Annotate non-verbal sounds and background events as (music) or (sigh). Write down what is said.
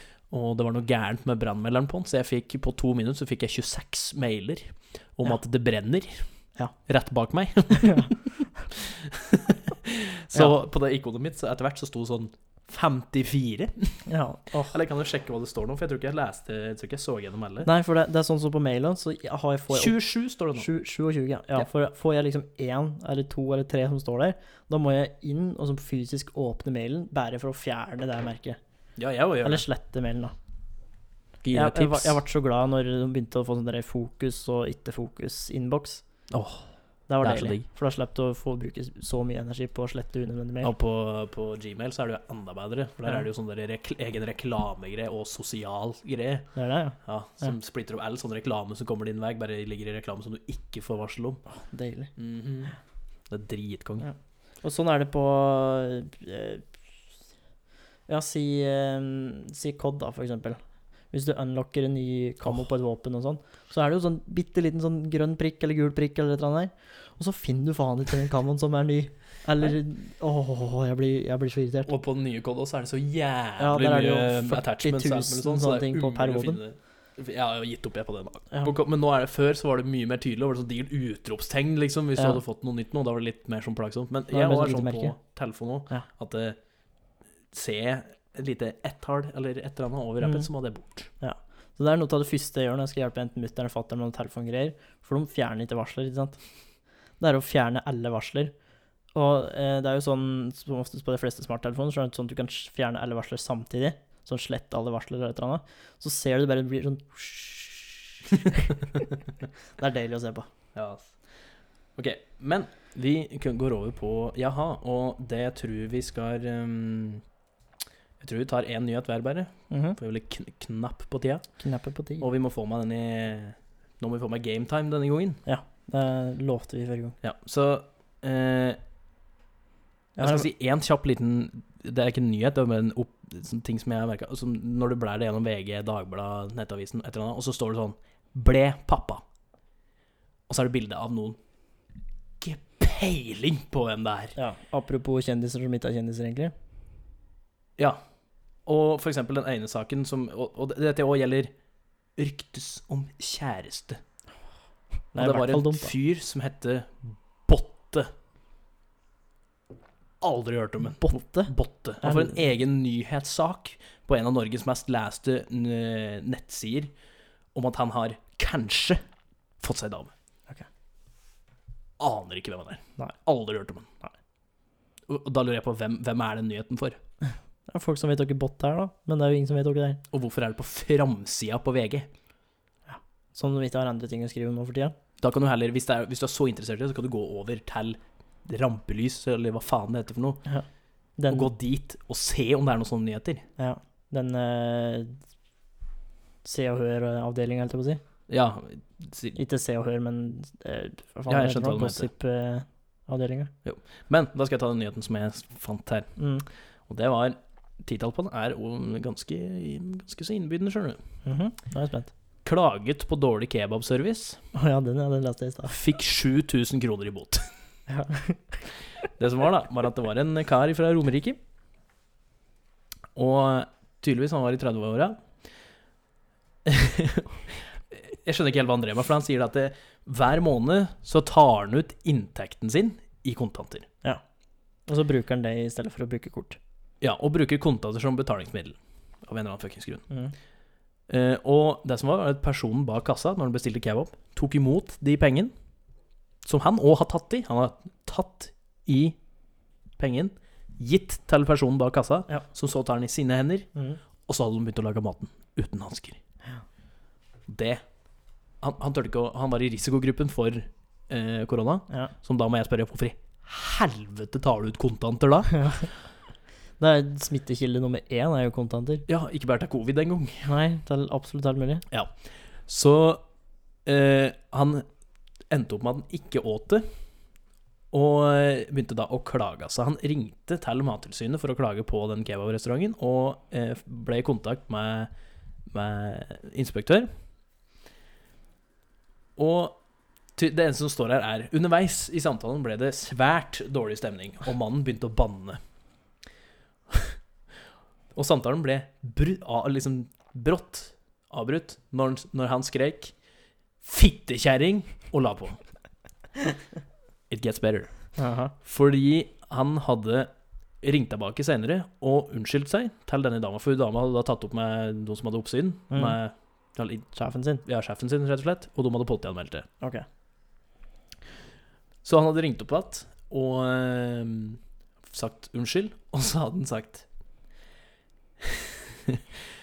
Og det var noe gærent med brannmelderen på den, så jeg fikk, på to minutter så fikk jeg 26 mailer om Ja. at det brenner Ja. rett bak meg. (laughs) så Ja. på det ikonet mitt så etter hvert så sto sånn 54. Ja. Åh. Eller jeg kan jo sjekke hva det står nå, for jeg tror ikke jeg leste Jeg tror ikke jeg så gjennom heller. Nei, for det, det er sånn som på mailen, så jeg- har jeg får jeg 27 står det nå. Sju- 27, ja. ja Ja. for får jeg liksom én eller to eller tre som står der, da må jeg inn og så fysisk åpne mailen bare for å fjerne det merket. Ja, jeg òg gjør Eller det. slette mailen, da. Gi Jeg, deg jeg, var- tips. jeg ble så glad når de begynte å få sånn der fokus og ikke fokus-innboks. Åh, det var det er så deilig. digg. For da slapp du å få bruke så mye energi på å slette unødvendig mail. Og på, på Gmail så er det jo enda bedre, for der Ja. er det jo sånn der rekl egen reklamegreie og sosial greie. Det er det, ja. Ja, som splitter opp all sånn reklame som kommer din vei, bare ligger i reklame som du ikke får varsel om. Deilig. Mhm. Det er dritkong. Og sånn er det på eh, Ja, si, eh, si COD, da, for eksempel. Hvis du unlocker en ny kammo på et våpen og sånn, så er det jo sånn bitte liten sånn grønn prikk eller gul prikk eller et eller annet der, og så finner du faen ikke den kammoen som er ny. Eller Åh, jeg blir, jeg blir så irritert. Og på den nye koden også er det så Ja, jævlig der er det jo mye 40 attachments. og alt mulig sånt, 000 så det er sånne ting på per umulig å våpen. finne- Jeg har jo gitt opp, jeg, på den. Ja. På, men nå er det før så var det mye mer tydelig, og det var sånn digert utropstegn, liksom, hvis Ja. du hadde fått noe nytt nå. Da var det litt mer sånn plagsomt. Men er det jeg mer var sånn sånn lite på merke. telefon òg, Ja. at eh, se et lite ett-tall eller et eller annet over appen, Mm. så må det bort. Så det er noe av det første jeg gjør når jeg skal hjelpe enten mutter'n eller fatter'n med noen telefongreier, for de fjerner ikke varsler, ikke sant. Det er å fjerne alle varsler. Og eh, det er jo sånn som oftest på de fleste smarttelefoner, så er det sånn at du kan sj- fjerne alle varsler samtidig. Sånn slette alle varsler eller et eller annet. Så ser du det bare blir sånn (laughs) Det er deilig å se på. Ja. ass. Ok, men vi kun- går over på jaha, og det jeg tror vi skal ehm, Jeg tror vi tar én nyhet hver, bare. Mhm. For jeg vil kn knapp på tida. Knappet på ti. Og vi må få med den i Nå må vi få med gametime denne gangen. Det lovte vi forrige gang. Ja, så eh, Jeg skal Altså, si én kjapp liten Det er ikke en nyhet, det er bare en opp, sånn ting som jeg har merka. Når du blær det gjennom VG, Dagbladet, Nettavisen, et eller annet, og så står det sånn 'Ble pappa'. Og så er det bilde av noen Ikke peiling på hvem det er. Ja, apropos kjendiser som ikke er kjendiser, egentlig. Ja. Og for eksempel den ene saken som Og, og dette òg gjelder ryktes om kjæreste. Det Og er det i var hvert en fall dumt. da. fyr som hette Botte. Aldri hørt om en. Botte? Botte. Han får en egen nyhetssak på en av Norges mest leste n- nettsider om at han har kanskje fått seg dame. Ok. Aner ikke hvem han er. Nei. Aldri hørt om han. Og- Og da lurer jeg på hvem, hvem er den nyheten for? Det er folk som vet hvem Botte er, da. Men det er jo ingen som vet hvem det er. Og hvorfor er det på framsida på VG? Sånn Som de ikke har andre ting å skrive om nå for tida. Da kan du heller, hvis, det er, hvis du er så interessert i det, så kan du gå over til rampelys, eller hva faen det heter for noe, Den, og gå dit og se om det er noen sånne nyheter. ja, den eh, Se og Hør-avdelinga, holdt jeg på å si. Ja, si- Ikke Se og Hør, men eh, hva faen Mm. Ja, jeg heter skjønte den? eh, hva du mente. Gossip-avdelinga. men da skal jeg ta den nyheten som jeg fant her. Mm. Og det var Titall på den er jo ganske, ganske så innbydende, skjønner du. Mhm. Nå er jeg spent. (laughs) Klaget på dårlig kebabservice. Å ja, den, ja, den leste jeg i stad. (laughs) Fikk 7000 kroner i bot. (laughs) Ja. Det som var, da, var at det var en kar fra Romerike. Og tydeligvis han var i 30-åra. (laughs) Jeg skjønner ikke helt hva han drev med, for han sier at det, hver måned så tar han ut inntekten sin i kontanter. Og så bruker han det i stedet for å bruke kort. Ja, og bruker kontanter som betalingsmiddel. Av en eller annen fuckings grunn. Mm. Eh, og det som var, var at personen bak kassa, når han bestilte kebab, tok imot de pengene som han òg har tatt i. Han har tatt i pengen, gitt til personen bak kassa, Ja. som så tar den i sine hender, Mm. og så hadde de begynt å lage maten uten hansker. Det Han, han, tørte ikke å, han var i risikogruppen for eh, korona, Ja. som da må jeg spørre hvorfor i helvete tar du ut kontanter da? Det er smittekilde nummer én er jo kontanter. Ja, ikke bare til covid engang. Nei, til absolutt alt mulig. Så eh, han endte opp med at han ikke åt det, og eh, begynte da å klage. Så han ringte til Mattilsynet for å klage på den kebabrestauranten, og eh, ble i kontakt med, med inspektør. Og ty- det eneste som står her, er underveis i samtalen ble det svært dårlig stemning, og mannen begynte å banne. (laughs) og samtalen ble bru, a- liksom brått avbrutt når, han- når han skrek 'fittekjerring' og la på. It gets better. Aha. Fordi han hadde ringt tilbake senere og unnskyldt seg til denne dama, for dama hadde da tatt opp med noen som hadde oppsyn, Mm. med eller, Sjefen sin. ja, sjefen sin, rett og slett, og de hadde politianmeldt det. Ok. Så han hadde ringt opp igjen og eh, sagt unnskyld, (laughs) og så hadde han sagt (laughs)